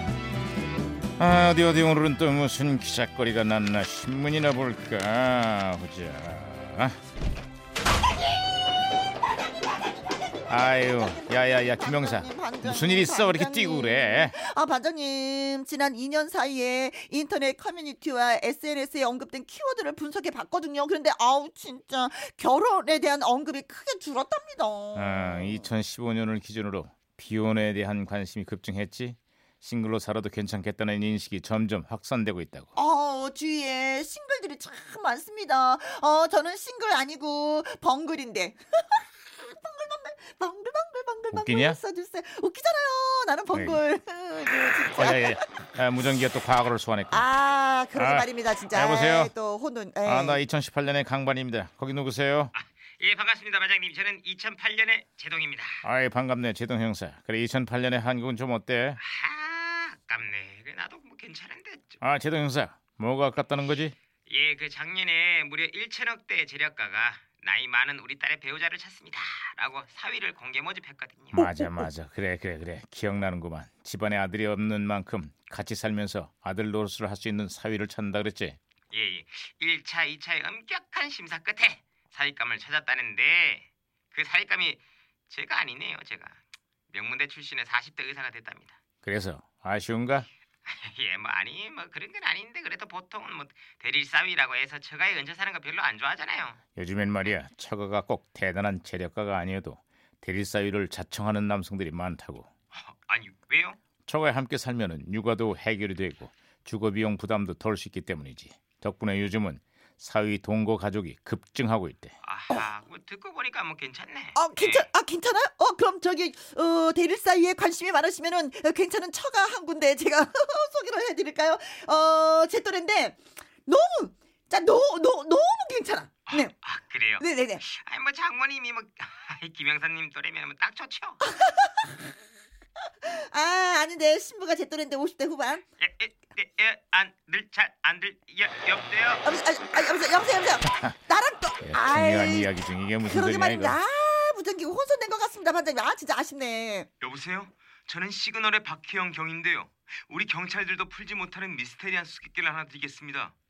아 어디 어디 오늘은 또 무슨 기사거리가 났나 신문이나 볼까 보자 아유 야야야 김영사 반장님, 무슨 일 있어 왜 이렇게 뛰고 그래 아 반장님 지난 2년 사이에 인터넷 커뮤니티와 SNS에 언급된 키워드를 분석해 봤거든요. 그런데 아우 진짜 결혼에 대한 언급이 크게 줄었답니다. 아, 2015년을 기준으로 비혼에 대한 관심이 급증했지 싱글로 살아도 괜찮겠다는 인식이 점점 확산되고 있다고 어, 주위에 싱글들이 참 많습니다. 어, 저는 싱글 아니고 벙글인데. 벙글 벙글 벙글 벙글 벙글 웃기냐? 벙글 써주세요. 웃기잖아요. 나는 벙글. 네, 어, 진짜. 야, 야, 야. 아, 무전기가 또 과거를 소환했고 아, 그러지 아, 말입니다, 진짜. 여보세요? 에이, 또 혼돈. 에이. 아 나 2018년의 강반입니다 거기 누구세요? 예 반갑습니다 반장님 저는 2008년의 제동입니다 아이 반갑네 제동 형사 그래 2008년의 한국은 좀 어때? 아 아깝네 그 나도 뭐 괜찮은데 아 제동 형사 뭐가 아깝다는 거지? 예 그 작년에 무려 1천억대 재력가가 나이 많은 우리 딸의 배우자를 찾습니다 라고 사위를 공개 모집했거든요 맞아 맞아 그래 그래 그래 기억나는구만 집안에 아들이 없는 만큼 같이 살면서 아들 노릇을 할 수 있는 사위를 찾는다 그랬지? 예, 예 1차 2차의 엄격한 심사 끝에 사위감을 찾았다는데 그 사위감이 제가 아니네요 제가 명문대 출신의 40대 의사가 됐답니다 그래서 아쉬운가? 예, 뭐 아니 뭐 그런 건 아닌데 그래도 보통은 뭐 대릴 사위라고 해서 처가에 얹혀 사는 거 별로 안 좋아하잖아요 요즘엔 말이야 처가가 꼭 대단한 재력가가 아니어도 대리사위를 자청하는 남성들이 많다고 아니 왜요? 처가에 함께 살면은 육아도 해결이 되고 주거비용 부담도 덜 수 있기 때문이지 덕분에 요즘은 사위 동거 가족이 급증하고 있대 아하, 뭐 듣고 보니까 뭐 괜찮네. 어, 괜찮, 아, 괜찮아요? 어, 그럼 저기, 어, 대릴 사이에 관심이 많으시면은, 어, 괜찮은 처가 한 군데 제가 소개를 해드릴까요? 어, 제 또래인데, 너무, 자, 너, 너, 너무 괜찮아. 네. 아 그래요. 네네네. 아니 뭐 장모님이 뭐 아이, 김영사님 또래면 뭐 딱 좋죠. 아, 아닌데, 신부가 제 또래인데 50대 후반. 예, 예예예안들잘안들옆대요 여보세요, 아, 아, 여보세요, 여보세요, 여보세요. 나랑 또, 야, 중요한 아이, 이야기 중 이게 무슨 그러게 소리냐 이거 말입니다. 아, 무전기가 혼선된 것 같습니다, 반장님. 아, 진짜 아쉽네. 여보세요. 저는 시그널의 박희영 경인데요. 우리 경찰들도 풀지 못하는 미스테리한 수수께끼를 하나 드리겠습니다.